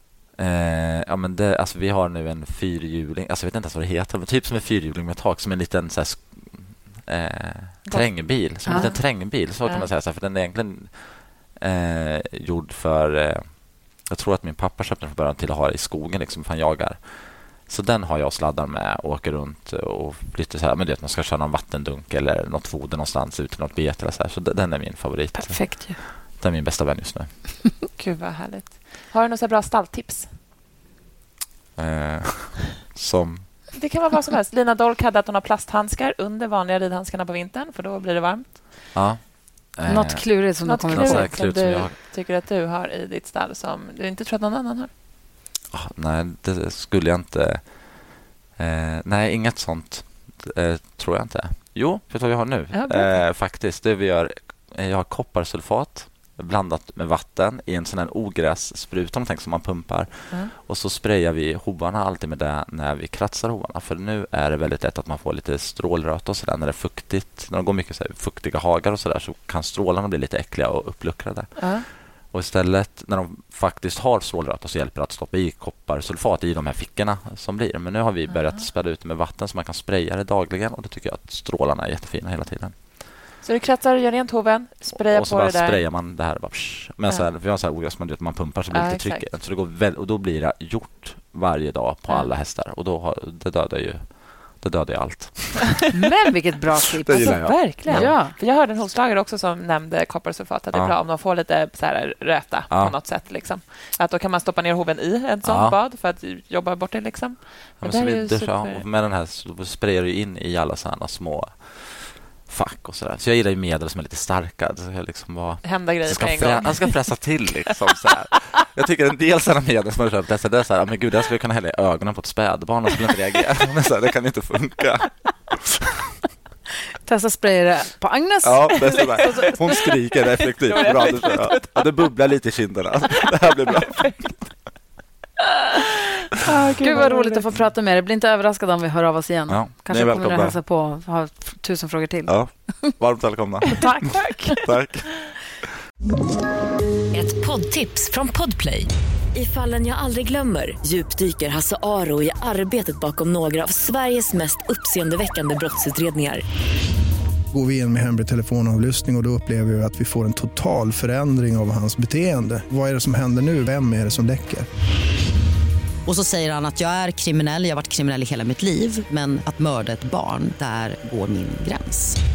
Eh, ja, men det, alltså, vi har nu en fyrhjuling, alltså, jag vet inte ens vad det heter, men typ som en fyrhjuling med tak, som en liten så här, eh, terrängbil. Som en liten terrängbil, så kan man säga. Så här, för den är egentligen eh, gjord för... Eh, jag tror att min pappa köpte den från början till att ha i skogen, liksom, för han jagar. Så den har jag sladdar med och åker runt och lite så här, men det, man ska köra någon vattendunk eller något foder någonstans ut till något bete eller så här. Så den är min favorit. Perfekt ju. Den är min bästa vän just nu. Gud vad härligt. Har du några bra stalltips? Eh, som? Det kan vara vad som helst. Lina Dolk hade att hon har plasthandskar under vanliga ridhandskarna på vintern för då blir det varmt. Ja. Eh, något klurigt som något du kommer klurigt som du tycker att du har i ditt stall som du inte tror att någon annan har? Oh, nej, det skulle jag inte. Eh, nej, inget sånt eh, tror jag inte. Jo, vet du vad vi har nu? Ja, eh, faktiskt, det vi gör, eh, jag har kopparsulfat blandat med vatten i en sån här ogrässpruta som man pumpar. Mm. Och så sprayar vi hovarna alltid med det när vi kratsar hovarna. För nu är det väldigt lätt att man får lite strålröta och sådär när det är fuktigt. När de går mycket så fuktiga hagar och sådär så kan strålarna bli lite äckliga och uppluckrade. Mm. Och istället när de faktiskt har strålröta så hjälper det att stoppa i kopparsulfat i de här fickorna som blir. Men nu har vi börjat späda ut det med vatten så man kan spraya det dagligen och då tycker jag att strålarna är jättefina hela tiden. Så du kratsar, gör rent hoven, sprayar och så på bara det där. sprayar man det här. Bara, Men ja. så här, vi har så här ogräs, man, man pumpar så blir det ja, lite tryck så det går väl, Och då blir det gjort varje dag på ja. alla hästar. Och då har, det dödar ju det dödar allt. Men vilket bra tips! Det gillar jag. Alltså, verkligen. Ja. För jag hörde en hovslagare också som nämnde kopparsulfat. Att det är bra om de får lite så här röta ja. på något sätt. Liksom. Att då kan man stoppa ner hoven i en sån ja. bad för att jobba bort det. Liksom. Ja, det så vi, super... Med den här så sprayar du in i alla sådana små fack och sådär. Så jag gillar ju medel som är lite starka. Så jag liksom bara, Hända grejer ska på en gång. Jag ska fräsa till liksom. Så här. Jag tycker en del sådana medel som jag köpt, det är så här, här, men gud, jag skulle kunna hälla i ögonen på ett spädbarn och skulle inte reagera. Men så här, det kan inte funka. Testa spraya det på Agnes. Ja, det. Hon skriker effektivt. Bra, det, jag. Ja, det bubblar lite i kinderna. Det här blir bra. Ah, Gud vad roligt att få prata med dig. Bli inte överraskad om vi hör av oss igen. Ja, Kanske kommer du hälsa på och ha tusen frågor till. Ja, varmt välkomna. Tack. Tack. Tack. Ett poddtips från Podplay. I fallen jag aldrig glömmer djupdyker Hasse Aro i arbetet bakom några av Sveriges mest uppseendeväckande brottsutredningar. Går vi in med hemlig telefonavlyssning och, och då upplever vi att vi får en total förändring av hans beteende. Vad är det som händer nu? Vem är det som läcker? Och så säger han att jag är kriminell, jag har varit kriminell i hela mitt liv men att mörda ett barn, där går min gräns.